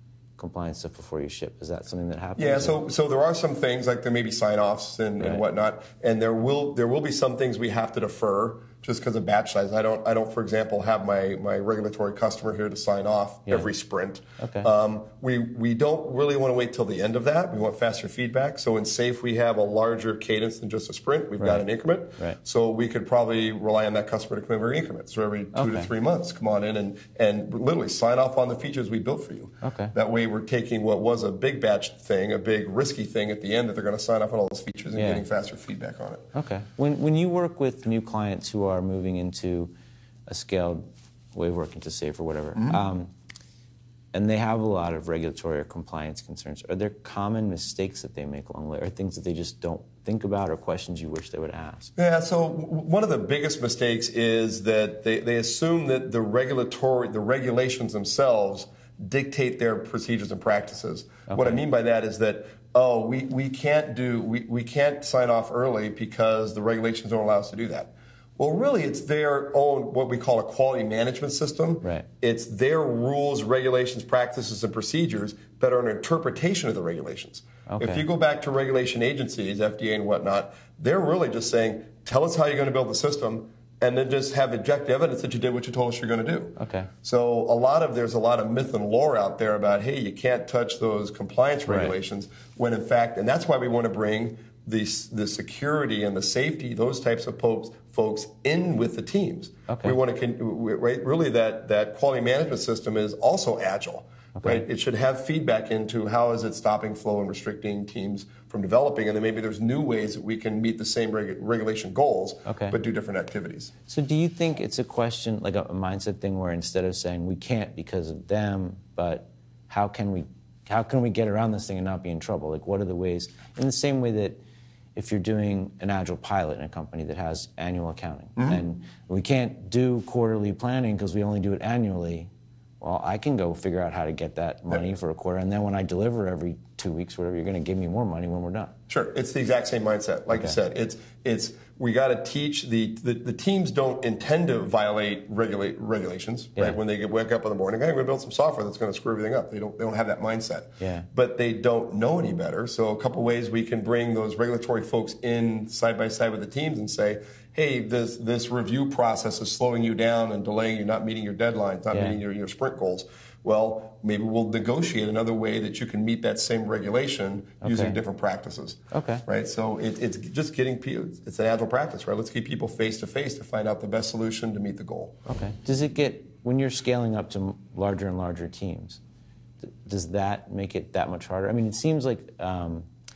compliance stuff before you ship? Is that something that happens? Yeah, or- so so there are some things like there may be sign offs and, Right. and whatnot, and there will there will be some things we have to defer just because of batch size. I don't I don't, for example, have my my regulatory customer here to sign off every sprint. Okay. Um, we we don't really want to wait till the end of that. We want faster feedback. So in safe, we have a larger cadence than just a sprint. We've got Right. an increment. Right. So we could probably rely on that customer to come in every increment. So every two to Okay. three months, come on in and and literally sign off on the features we built for you. Okay. That way, we're taking what was a big batch thing, a big risky thing at the end that they're going to sign off on all those features and Yeah. getting faster feedback on it. Okay. When, when you work with new clients who are moving into a scaled way of working to safe or whatever, um, and they have a lot of regulatory or compliance concerns, are there common mistakes that they make along the way, or things that they just don't think about, or questions you wish they would ask? Yeah, so w- one of the biggest mistakes is that they, they assume that the regulatory, the regulations themselves dictate their procedures and practices. What I mean by that is that, oh, we, we can't do, we, we can't sign off early because the regulations don't allow us to do that. Well, really, it's their own, what we call a quality management system. Right. It's their rules, regulations, practices, and procedures that are an interpretation of the regulations. If Okay. you go back to regulation agencies, FDA and whatnot, they're really just saying, tell us how you're going to build the system, and then just have objective evidence that you did what you told us you're going to do. Okay. So a lot of there's a lot of myth and lore out there about hey, you can't touch those compliance Right. regulations when in fact, and that's why we want to bring the s- the security and the safety those types of folks folks in with the teams. Okay. We want to con- w- w- right really that that quality management system is also agile. Right, it should have feedback into how is it stopping flow and restricting teams from developing, and then maybe there's new ways that we can meet the same regu- regulation goals, Okay. but do different activities. So, do you think it's a question, like a, a mindset thing, where instead of saying we can't because of them, but how can we, how can we get around this thing and not be in trouble? Like, what are the ways? In the same way that if you're doing an agile pilot in a company that has annual accounting, and we can't do quarterly planning because we only do it annually. Well, I can go figure out how to get that money for a quarter, and then when I deliver every two weeks, whatever, you're going to give me more money when we're done. Sure, it's the exact same mindset. Like you said, it's it's we got to teach the, the the teams don't intend to violate regulate regulations Yeah. right when they get- wake up in the morning. Hey, I'm going to build some software that's going to screw everything up. They don't they don't have that mindset. Yeah. But they don't know any better. So a couple ways we can bring those regulatory folks in side by side with the teams and say, hey, this this review process is slowing you down and delaying you, not meeting your deadlines, not Yeah. meeting your, your sprint goals. Well, maybe we'll negotiate another way that you can meet that same regulation using Okay. different practices. Okay. Right. So it, it's just getting people. It's an agile practice, right? Let's get people face to face to find out the best solution to meet the goal. Okay. Does it get when you're scaling up to m- larger and larger teams? th- Does that make it that much harder? I mean, it seems like um,